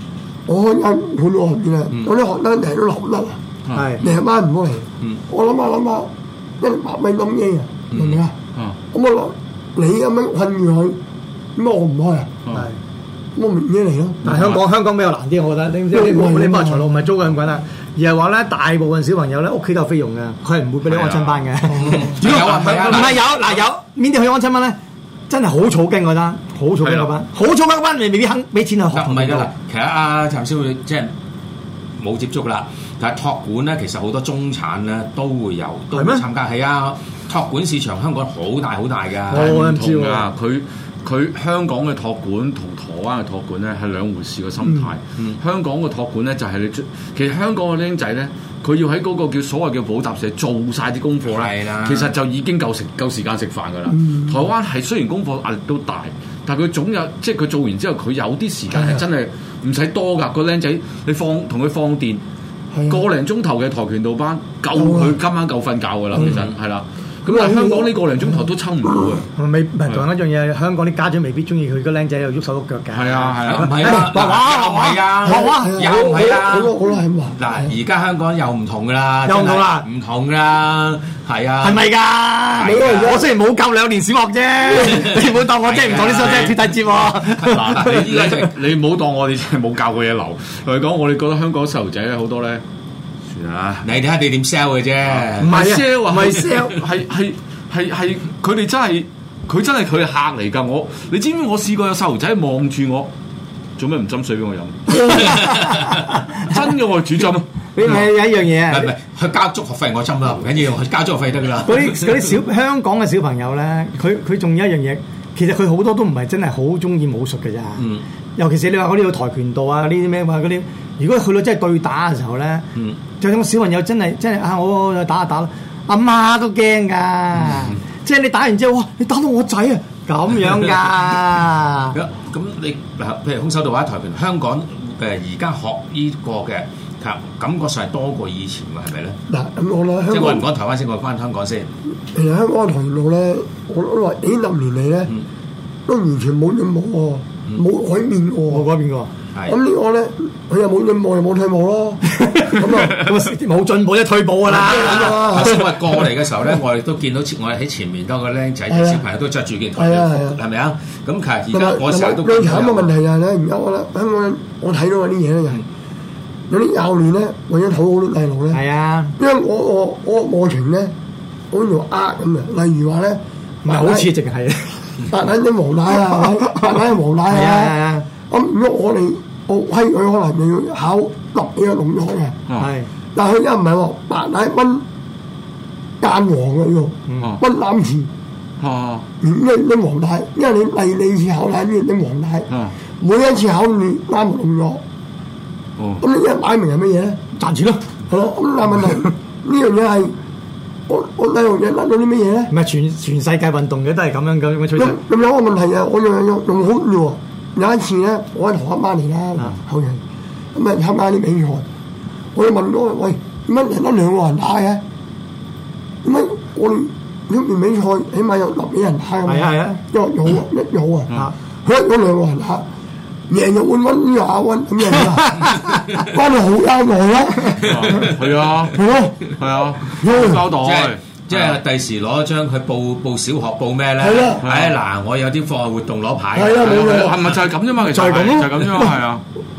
我開間管我學院啊，嗯我啲學生成日都留得啊，係你阿媽唔好嚟，嗯我諗下諗下，一百蚊咁嘢啊，明唔明啊？啊咁我落你咁樣困住佢，咁我唔開啊，嗯係。咁我明嘢嚟咯。但係香港香港比較難啲，我覺得。你知唔知你冇你冇財路唔係租緊滾啦，而係話咧，大部分小朋友咧屋企都有費用嘅，佢係唔會俾你安親班嘅。有啊唔係啊嗱係有嗱有邊啲去安親班咧？真係好草根嗰單，好草根嗰班，好草根嗰班你未必肯俾錢去嗱學。啊唔係㗎啦，其實阿譚師傅即係冇接觸啦，但係托管咧，其實好多中產咧都會有，都會係咩參加，係啊，托管市場香港好大好大㗎，我唔唔知同喎啊！佢佢香港嘅托管同台灣嘅托嗯管咧係兩回事嘅心態。香港嘅托管咧就係你最其實香港嘅僆仔咧佢要喺嗰個叫所謂嘅補習社做晒啲功課係咧啦，其實就已經夠食夠時間食飯㗎啦。台灣係雖然功課壓力都大，但係佢總有即係佢做完之後，佢有啲時間係啊真係唔使多㗎。個僆仔你放同佢放電。係啊個零鐘頭嘅跆拳道班夠夠啊佢今晚夠瞓覺㗎啦，其實係啦。咁但係嗯香港呢個零鐘頭都抽唔到啊嘅，未唔係同一樣嘢，香港啲家長未必中意佢個僆仔又喐手喐腳㗎。係啊係唔啊，係啊，又唔係啊，畫畫係啊又唔係啊好。多好多係咁啊話。嗱，而家香港又唔同噶啦，又唔同啦真係唔同噶啦，係啊，係咪㗎？我雖然冇教兩年小學 啫，你唔好當我真係唔同啲啊小學真係脱底節喎。嗱，你依家真係你唔好當我哋真係冇教過嘢流。同你講，我哋覺得香港細路仔好多咧，算啦。你睇下你點 sell 嘅啫唔，係係啊 sell 啊，唔係 sell 係係係係，佢哋真係佢真係佢嘅客嚟㗎。我你知唔知我試過有細路仔望住我，做咩唔斟水俾我飲？ 真嘅喎，主斟。 你咪有一樣嘢唔啊係唔！係，佢交足學費我針嗯啦，唔緊要，佢交足學費得噶啦。嗰啲嗰啲小香港嘅小朋友咧，佢佢仲有一樣嘢，其實佢好多都唔係真係好中意武術嘅咋。嗯尤其是你話嗰啲有跆拳道啊，呢啲咩話嗰啲，如果去到真係對打嘅時候咧，嗯就算個小朋友真係真係啊，我我打下打啦，阿媽都驚㗎。即係你打完之後，哇！你打到我仔啊，嗯 咁啊樣㗎。咁咁你嗱，譬如空手道或者跆拳道，香港誒而家學呢個嘅，感感覺上係多過以前喎，係咪咧？嗱咁講啦，即係香我唔港講台灣先，我翻香港先。其實香港嘅跆拳道咧，我都話幾十年嚟咧嗯，都完全冇進步喎，冇改變我過。嗰邊個係咁呢個咧，佢又冇進步又冇退步咯。咁啊，冇進步即係退步㗎啦。頭先我過嚟嘅時候咧，我哋都見到前我哋喺前面多個僆仔小朋友都着住件台係啊係服啊，係咪啊？咁其實而同埋家我同成日埋都啊最見慘嘅到有問啊題就係咧，而家我咧香港我睇到嗰啲嘢咧，就係有啲教練咧為咗討好啲細路咧。係啊，因為我我我過程咧，好似條呃咁嘅。例如話咧，唔係好似淨係。白緊啲黃帶啊，白緊啲黃帶係啊。啊咁如果我哋我規佢可能你要考立呢個動作嘅，係啊，哦係。但係佢而家唔係喎，白帶分間黃嘅要嗯哦分攬字，哦然之後拎黃帶，因為你第二次考帶先拎黃帶，哦每一次考你啱個動作，哦咁你一擺明係乜嘢咧？賺錢咯，係咯，咁但係問題呢樣嘢係我我第二樣嘢諗到啲乜嘢咧？唔係全全世界運動嘅都係咁樣咁嘅咁趨勢。咁有一個問題啊，我用用用好嘅喎。有一次咧，我喺台灣翻嚟啦啊，後人咁啊參加啲比賽，我哋問嗰個喂點解人得兩個人打嘅？點解我哋一年比賽起碼有十幾人打咁？係啊係啊，因為有啊一有啊啊，佢一有兩個人打，贏就冠軍，呢個亞軍咁樣啊，關你好交代啦，係啊係咯，係啊，嗯交即係代啊即係第時攞張佢報報小學報咩咧？係啦唉嗱，我有啲課外活動攞牌。啊係啦冇錯係咪就係咁啫嘛？其實就係咁咯就係咁啫嘛，係 啊。